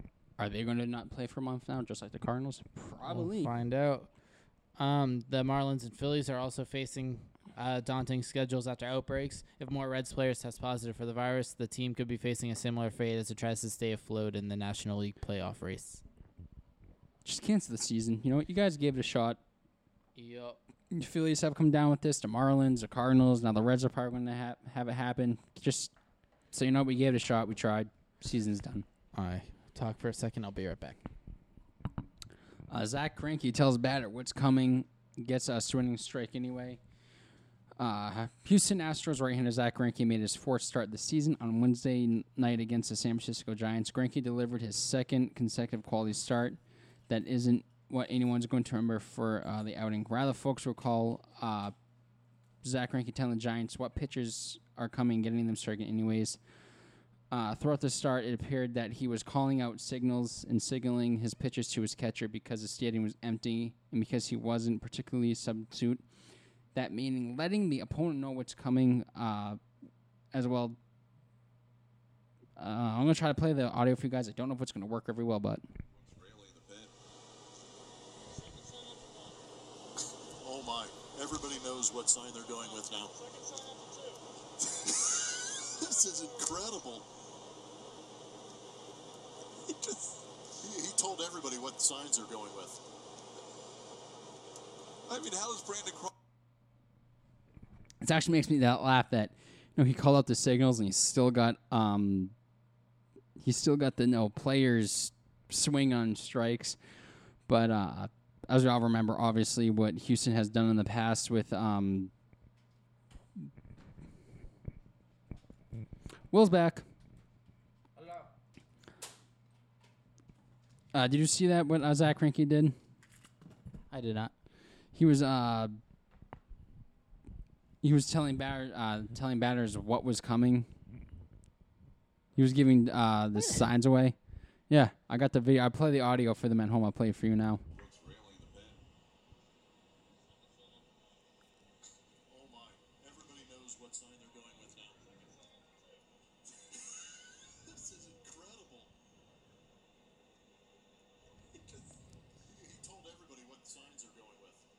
are they going to not play for a month now, just like the Cardinals? We'll find out. Um, the Marlins and Phillies are also facing uh, daunting schedules after outbreaks. If more Reds players test positive for the virus, the team could be facing a similar fate as it tries to stay afloat in the National League playoff race. Just cancel the season. You know what? You guys gave it a shot. Yep. The Phillies have come down with this. The Marlins, the Cardinals. Now the Reds are probably going to ha- have it happen. Just so you know, we gave it a shot. We tried. Season's done. I talk for a second. I'll be right back. Uh, Zach Cranky tells batter what's coming, gets a swinging strike anyway. Uh, Houston Astros right-hander Zach Greinke made his fourth start this season on Wednesday n- night against the San Francisco Giants. Greinke delivered his second consecutive quality start. That isn't what anyone's going to remember for uh, the outing. Rather, folks recall uh, Zach Greinke telling the Giants what pitchers are coming, getting them started anyways. Uh, throughout the start, it appeared that he was calling out signals and signaling his pitches to his catcher because the stadium was empty and because he wasn't particularly a substitute. That meaning letting the opponent know what's coming uh, as well. Uh, I'm going to try to play the audio for you guys. I don't know if it's going to work every well, but Oh my, everybody knows what sign they're going with now. this is incredible. He just he, he told everybody what signs they're going with. I mean, how is Brandon Crawford? it actually makes me that laugh that you know he called out the signals and he still got um he still got the no players swing on strikes but uh as y'all remember obviously what Houston has done in the past with um Will's back Hello. uh did you see that what uh, Zach Greinke did I did not. he was uh he was telling batter uh telling batters what was coming. He was giving uh the signs away. Yeah, I got the video. I play the audio for them at home. I'll play it for you now. Oh my, everybody knows what sign they're going with now. this is incredible. He just he, he told everybody what signs they're going with.